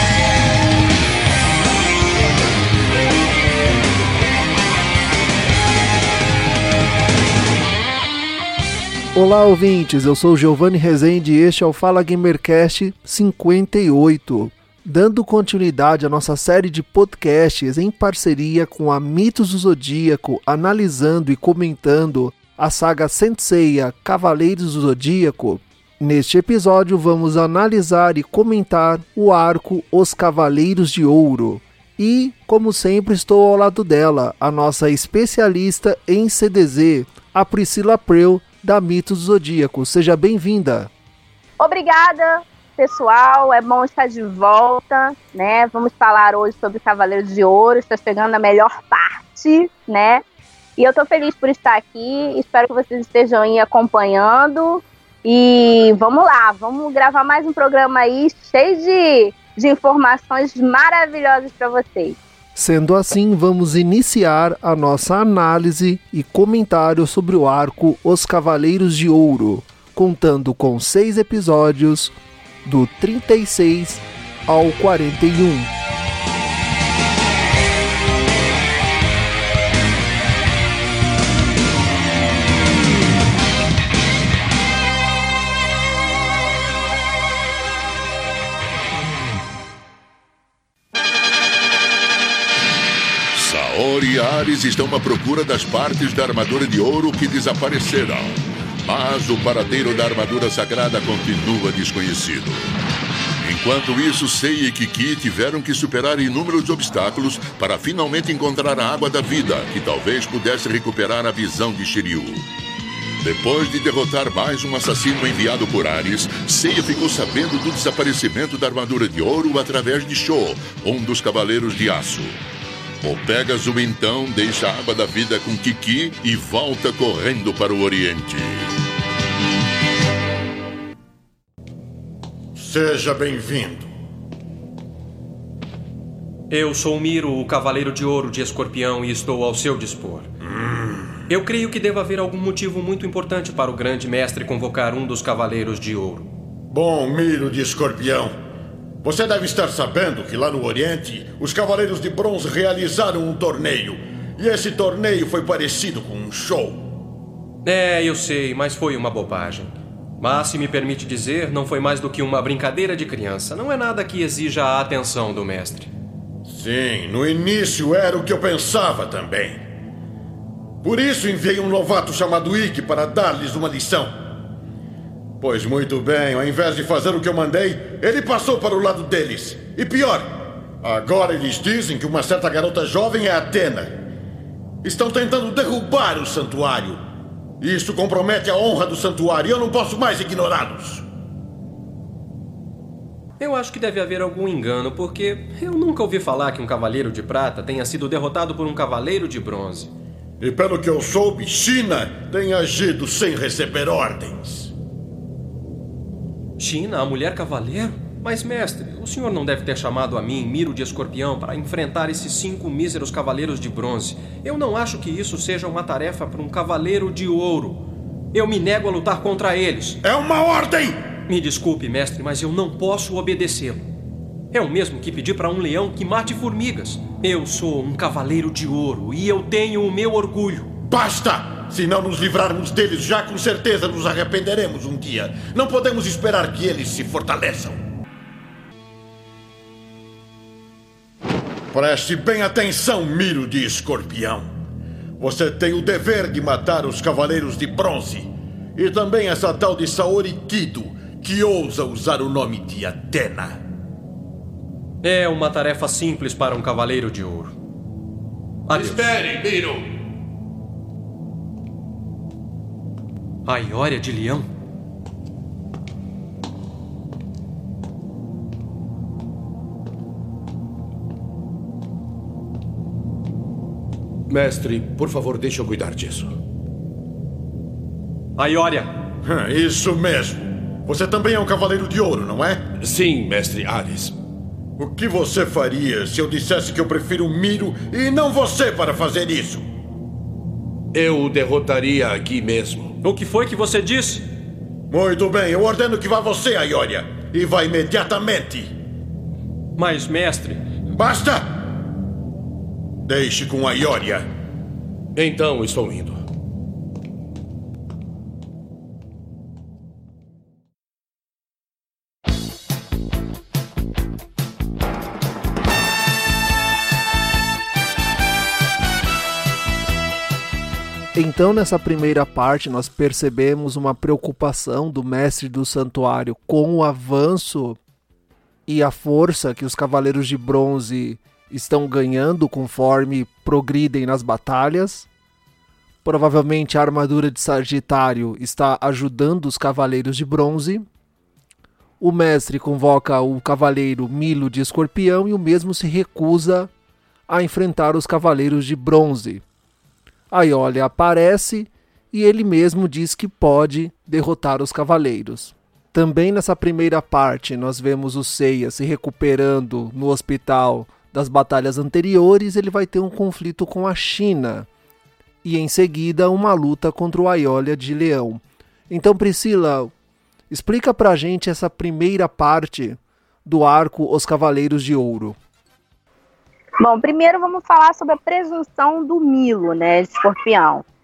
Olá, ouvintes. Eu sou Giovanni Rezende e este é o Fala Gamercast 58. Dando continuidade à nossa série de podcasts em parceria com a Mitos do Zodíaco, analisando e comentando a saga Senseiya Cavaleiros do Zodíaco, neste episódio vamos analisar e comentar o arco Os Cavaleiros de Ouro. E, como sempre, estou ao lado dela, a nossa especialista em CDZ, a Priscila Preu, da Mitos Zodíaco. Seja bem-vinda. Obrigada, pessoal. É bom estar de volta, né? Vamos falar hoje sobre Cavaleiros de Ouro. Está chegando a melhor parte, né? E eu estou feliz por estar aqui. Espero que vocês estejam aí acompanhando. E vamos lá, vamos gravar mais um programa aí cheio de, de informações maravilhosas para vocês. Sendo assim, vamos iniciar a nossa análise e comentário sobre o arco Os Cavaleiros de Ouro, contando com seis episódios, do 36 ao 41. Ares estão à procura das partes da armadura de ouro que desapareceram. Mas o paradeiro da armadura sagrada continua desconhecido. Enquanto isso, Sei e Kiki tiveram que superar inúmeros obstáculos para finalmente encontrar a água da vida, que talvez pudesse recuperar a visão de Shiryu. Depois de derrotar mais um assassino enviado por Ares, Seiya ficou sabendo do desaparecimento da armadura de ouro através de Sho, um dos cavaleiros de aço. O Pégaso então deixa a água da vida com Kiki e volta correndo para o Oriente. Seja bem-vindo. Eu sou Miro, o Cavaleiro de Ouro de Escorpião, e estou ao seu dispor. Eu creio que deva haver algum motivo muito importante para o grande mestre convocar um dos Cavaleiros de Ouro. Bom, Miro de Escorpião. Você deve estar sabendo que lá no Oriente, os Cavaleiros de Bronze realizaram um torneio. E esse torneio foi parecido com um show. É, eu sei, mas foi uma bobagem. Mas, se me permite dizer, não foi mais do que uma brincadeira de criança. Não é nada que exija a atenção do mestre. Sim, no início era o que eu pensava também. Por isso enviei um novato chamado Ikki para dar-lhes uma lição. Pois muito bem, ao invés de fazer o que eu mandei, ele passou para o lado deles. E pior, agora eles dizem que uma certa garota jovem é Atena. Estão tentando derrubar o santuário. Isso compromete a honra do santuário e eu não posso mais ignorá-los. Eu acho que deve haver algum engano, porque eu nunca ouvi falar que um cavaleiro de prata tenha sido derrotado por um cavaleiro de bronze. E pelo que eu soube, China tem agido sem receber ordens. China, a mulher cavaleiro? Mas, mestre, o senhor não deve ter chamado a mim, Miro de Escorpião, para enfrentar esses cinco míseros cavaleiros de bronze. Eu não acho que isso seja uma tarefa para um cavaleiro de ouro. Eu me nego a lutar contra eles. É uma ordem! Me desculpe, mestre, mas eu não posso obedecê-lo. É o mesmo que pedir para um leão que mate formigas. Eu sou um cavaleiro de ouro e eu tenho o meu orgulho. Basta! Se não nos livrarmos deles, já com certeza nos arrependeremos um dia. Não podemos esperar que eles se fortaleçam. Preste bem atenção, Miro de Escorpião. Você tem o dever de matar os Cavaleiros de Bronze. E também essa tal de Saori Kido, que ousa usar o nome de Atena. É uma tarefa simples para um cavaleiro de ouro. Adeus. Espere, Miro! A Iória de Leão? Mestre, por favor, deixe eu cuidar disso. A Iória! Isso mesmo. Você também é um cavaleiro de ouro, não é? Sim, mestre Ares. O que você faria se eu dissesse que eu prefiro Miro e não você para fazer isso? Eu o derrotaria aqui mesmo. O que foi que você disse? Muito bem, eu ordeno que vá você, Aioria. E vá imediatamente. Mas, mestre. Basta! Deixe com a Ioria. Então estou indo. Então, nessa primeira parte, nós percebemos uma preocupação do mestre do santuário com o avanço e a força que os cavaleiros de bronze estão ganhando conforme progridem nas batalhas. Provavelmente a armadura de Sagitário está ajudando os cavaleiros de bronze. O mestre convoca o cavaleiro Milo de Escorpião e o mesmo se recusa a enfrentar os cavaleiros de bronze. Aiolha aparece e ele mesmo diz que pode derrotar os cavaleiros. Também nessa primeira parte, nós vemos o Seiya se recuperando no hospital das batalhas anteriores. Ele vai ter um conflito com a China e em seguida uma luta contra o Aiolha de Leão. Então, Priscila, explica pra gente essa primeira parte do arco Os Cavaleiros de Ouro. Bom, primeiro vamos falar sobre a presunção do Milo, né, escorpião.